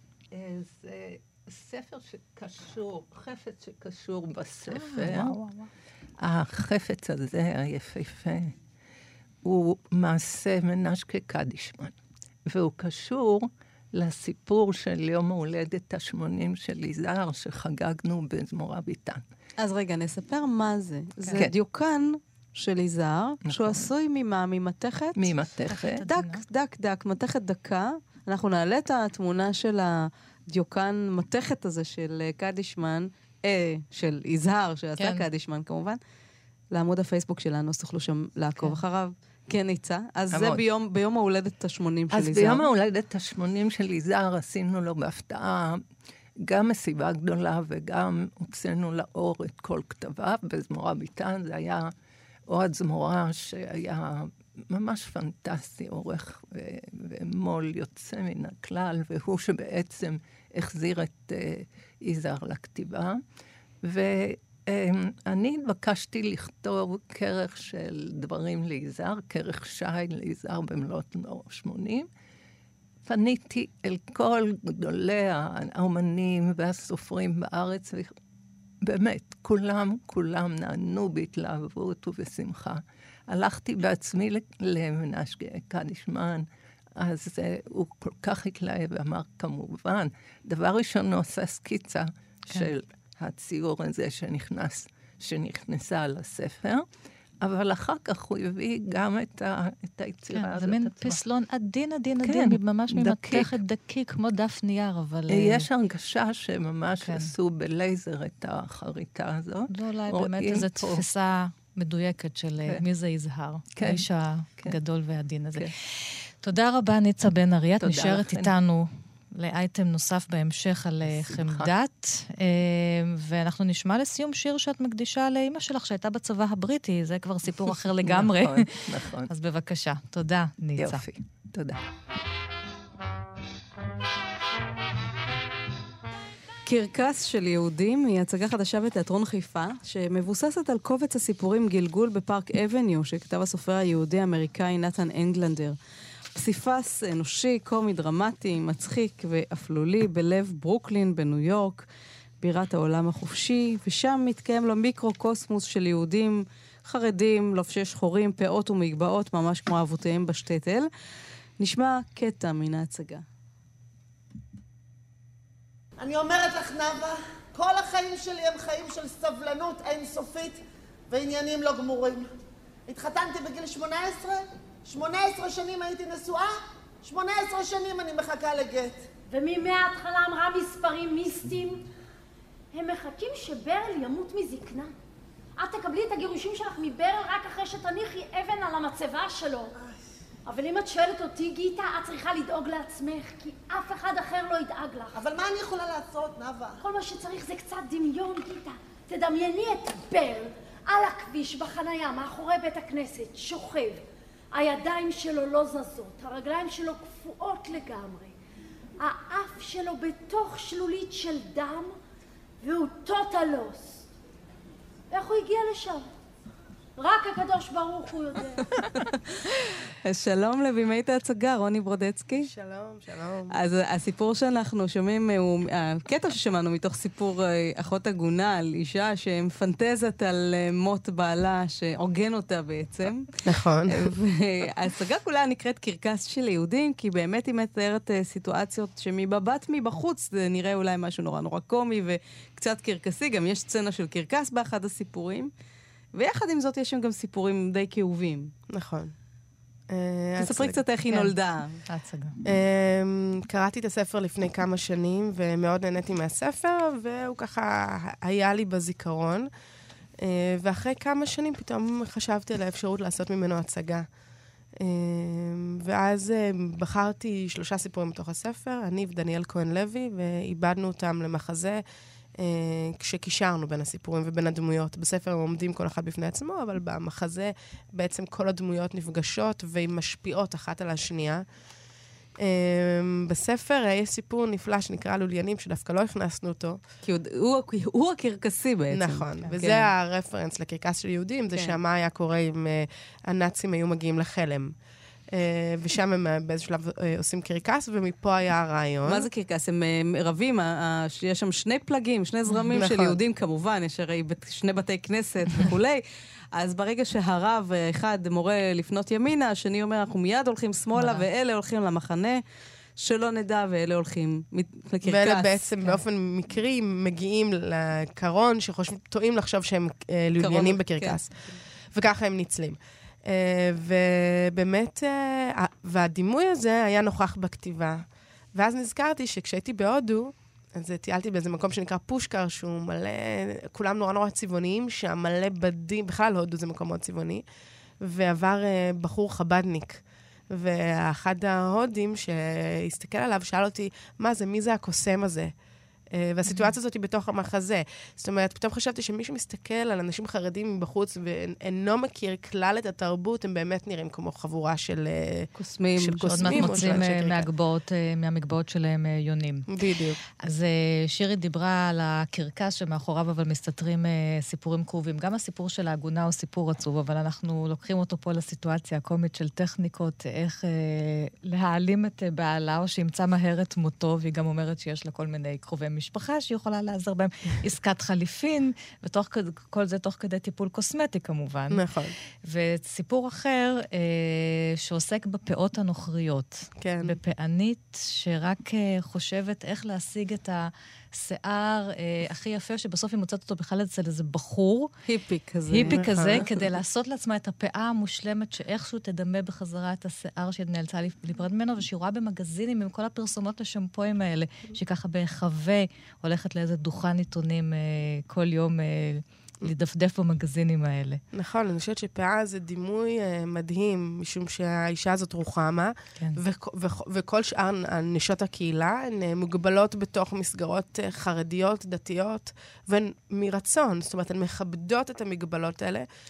זה ספר שקשור, חפץ שקשור בספר. אה, החפץ הזה, היפהפה, הוא מעשה מנשקה קדישמן, והוא קשור לסיפור של יום ההולדת ה-80 של יזהר, שחגגנו בזמורה ביטן. אז רגע, נספר מה זה. כן. זה כן. דיוקן של יזהר, נכון. שהוא עשוי ממה? ממתכת? ממתכת. דק, דק, דק, מתכת דקה. אנחנו נעלה את התמונה של הדיוקן מתכת הזה של אה, קדישמן, אה, של יזהר, שעשה כן. קדישמן כמובן, לעמוד הפייסבוק שלנו, אז תוכלו שם לעקוב כן. אחריו. כן, ניצה. אז. זה ביום, ביום ההולדת ה-80 של יזהר. אז ביום ההולדת ה-80 של יזהר עשינו לו בהפתעה גם מסיבה גדולה וגם הוצאנו לאור את כל כתביו בזמורה ביטן. זה היה אוהד זמורה שהיה ממש פנטסטי, עורך ומו"ל יוצא מן הכלל, והוא שבעצם החזיר את uh, יזהר לכתיבה. ו... אמ, אני התבקשתי לכתוב כרך של דברים ליזהר, כרך שי ליזהר במלאת 80. פניתי אל כל גדולי האומנים והסופרים בארץ, ובאמת, כולם, כולם נענו בהתלהבות ובשמחה. הלכתי בעצמי למנשקי קדישמן, אז uh, הוא כל כך התלהב ואמר, כמובן, דבר ראשון הוא עשה סקיצה כן. של הציור הזה שנכנס, שנכנסה לספר. אבל אחר כך הוא הביא גם את, ה, את היצירה כן, הזאת. זה מין פסלון עדין, עדין, כן, עדין, ממש ממתכת דקיק, כמו דף נייר, אבל... אה, יש הרגשה שממש כן. עשו בלייזר את החריטה הזאת. זה אולי באמת איזו תפיסה מדויקת של אה, כן. מי זה יזהר, כן. האיש כן. הגדול והעדין הזה. כן. תודה רבה, ניצה בן ארי. את נשארת לכם. איתנו לאייטם נוסף בהמשך על אה, חמדת. אה, ואנחנו נשמע לסיום שיר שאת מקדישה לאימא שלך שהייתה בצבא הבריטי, זה כבר סיפור אחר לגמרי. נכון, נכון. אז בבקשה. תודה, ניצה. יופי, תודה. קרקס של יהודים היא הצגה חדשה בתיאטרון חיפה, שמבוססת על קובץ הסיפורים גלגול בפארק אבניו, שכתב הסופר היהודי-אמריקאי נתן אנגלנדר. פסיפס אנושי, קומי, דרמטי, מצחיק ואפלולי בלב ברוקלין בניו יורק, בירת העולם החופשי, ושם מתקיים לו מיקרו-קוסמוס של יהודים חרדים, לובשי שחורים, פאות ומגבעות, ממש כמו אבותיהם בשטטל. נשמע קטע מן ההצגה. אני אומרת לך, נאוה, כל החיים שלי הם חיים של סבלנות אינסופית ועניינים לא גמורים. התחתנתי בגיל 18, 18 שנים הייתי נשואה, 18 שנים אני מחכה לגט. ומי מההתחלה אמרה מספרים מיסטיים? הם מחכים שברל ימות מזקנה. את תקבלי את הגירושים שלך מברל רק אחרי שתניחי אבן על המצבה שלו. אבל אם את שואלת אותי, גיטה, את צריכה לדאוג לעצמך, כי אף אחד אחר לא ידאג לך. אבל מה אני יכולה לעשות, נאוה? כל מה שצריך זה קצת דמיון, גיטה. תדמייני את ברל על הכביש בחנייה מאחורי בית הכנסת, שוכב. הידיים שלו לא זזות, הרגליים שלו קפואות לגמרי. האף שלו בתוך שלולית של דם, והוא טוטלוס. איך הוא הגיע לשם? רק הקדוש ברוך הוא יודע. שלום לבימי ההצגה, רוני ברודצקי. שלום, שלום. אז הסיפור שאנחנו שומעים, הוא, הקטע ששמענו מתוך סיפור אה, אחות עגונה על אישה שמפנטזת על אה, מות בעלה, שעוגן אותה בעצם. נכון. וההצגה כולה נקראת קרקס של יהודים, כי באמת היא מתארת אה, סיטואציות שמבבת מבחוץ זה נראה אולי משהו נורא נורא קומי וקצת קרקסי, גם יש סצנה של קרקס באחד הסיפורים. ויחד עם זאת יש שם גם סיפורים די כאובים. נכון. תספרי קצת איך היא כן. נולדה. ההצגה. אמ, קראתי את הספר לפני כמה שנים, ומאוד נהניתי מהספר, והוא ככה היה לי בזיכרון. אה, ואחרי כמה שנים פתאום חשבתי על האפשרות לעשות ממנו הצגה. אמ, ואז אה, בחרתי שלושה סיפורים מתוך הספר, אני ודניאל כהן לוי, ואיבדנו אותם למחזה. אה, כשקישרנו בין הסיפורים ובין הדמויות. בספר הם עומדים כל אחד בפני עצמו, אבל במחזה בעצם כל הדמויות נפגשות והן משפיעות אחת על השנייה. אה, בספר אה, יש סיפור נפלא שנקרא לוליינים, שדווקא לא הכנסנו אותו. כי הוא, הוא, הוא הקרקסי בעצם. נכון, כן. וזה כן. הרפרנס לקרקס של יהודים, זה כן. שמה היה קורה אם הנאצים היו מגיעים לחלם. אה, ושם הם אה, באיזשהו שלב אה, עושים קרקס, ומפה היה הרעיון. מה זה קרקס? הם רבים, יש שם שני פלגים, שני זרמים של נכון. יהודים כמובן, יש הרי שני בתי כנסת וכולי. אז ברגע שהרב אחד מורה לפנות ימינה, השני אומר, אנחנו מיד הולכים שמאלה, ואלה הולכים למחנה, שלא נדע, ואלה הולכים לקרקס. ואלה בעצם כן. באופן מקרי מגיעים לקרון, שטועים לחשוב שהם אה, לוליינים כן. בקרקס. וככה הם ניצלים. אה, ובאמת, אה, והדימוי הזה היה נוכח בכתיבה. ואז נזכרתי שכשהייתי בהודו, אז טיילתי באיזה מקום שנקרא פושקר, שהוא מלא, כולם נורא נורא צבעוניים שם, מלא בדים, בכלל הודו זה מקום מאוד צבעוני. ועבר אה, בחור חבדניק. ואחד ההודים שהסתכל עליו שאל אותי, מה זה, מי זה הקוסם הזה? אה, והסיטואציה הזאת היא בתוך המחזה. זאת אומרת, פתאום חשבתי שמישהו מסתכל על אנשים חרדים מבחוץ ואינו מכיר כלל את התרבות, הם באמת נראים כמו חבורה של אה, קוסמים. של שעוד מעט קוסמים. או של מוצאים אה. מהגבעות, מהמגבעות שלהם יונים. בדיוק. אז שירי דיברה על הקרקס שמאחוריו אבל מסתתרים סיפורים כאובים. גם הסיפור של העגונה הוא סיפור עצוב, אבל אנחנו לוקחים אותו פה לסיטואציה הקומית של טכניקות, איך אה, להעלים את בעלה, או שימצא מהר את מותו, והיא גם אומרת שיש לה כל מיני קרובי משפחה שהיא יכולה לעזר בהם. עסקת חליפין, ותוך כד- כל זה תוך כדי טיפול קוסמטי כמובן. נכון. וסיפור אחר אה, שעוסק בפאות הנוכריות. כן. בפענית שרק אה, חושבת איך להשיג את השיער אה, הכי יפה, שבסוף היא מוצאת אותו בכלל אצל איזה בחור, היפי כזה. היפי נכון. כזה, כדי לעשות לעצמה את הפאה המושלמת, שאיכשהו תדמה בחזרה את השיער שהיא נאלצה להיפרד ממנו, ושהיא רואה במגזינים עם כל הפרסומות לשמפואים האלה, שהיא ככה בהיחווה הולכת לאיזה דוכן עיתונים אה, כל יום. אה, לדפדף במגזינים האלה. נכון, אני חושבת שפאה זה דימוי uh, מדהים, משום שהאישה הזאת רוחמה, כן. וכ- וכ- וכל שאר נשות הקהילה הן uh, מוגבלות בתוך מסגרות uh, חרדיות, דתיות, והן מרצון, זאת אומרת, הן מכבדות את המגבלות האלה.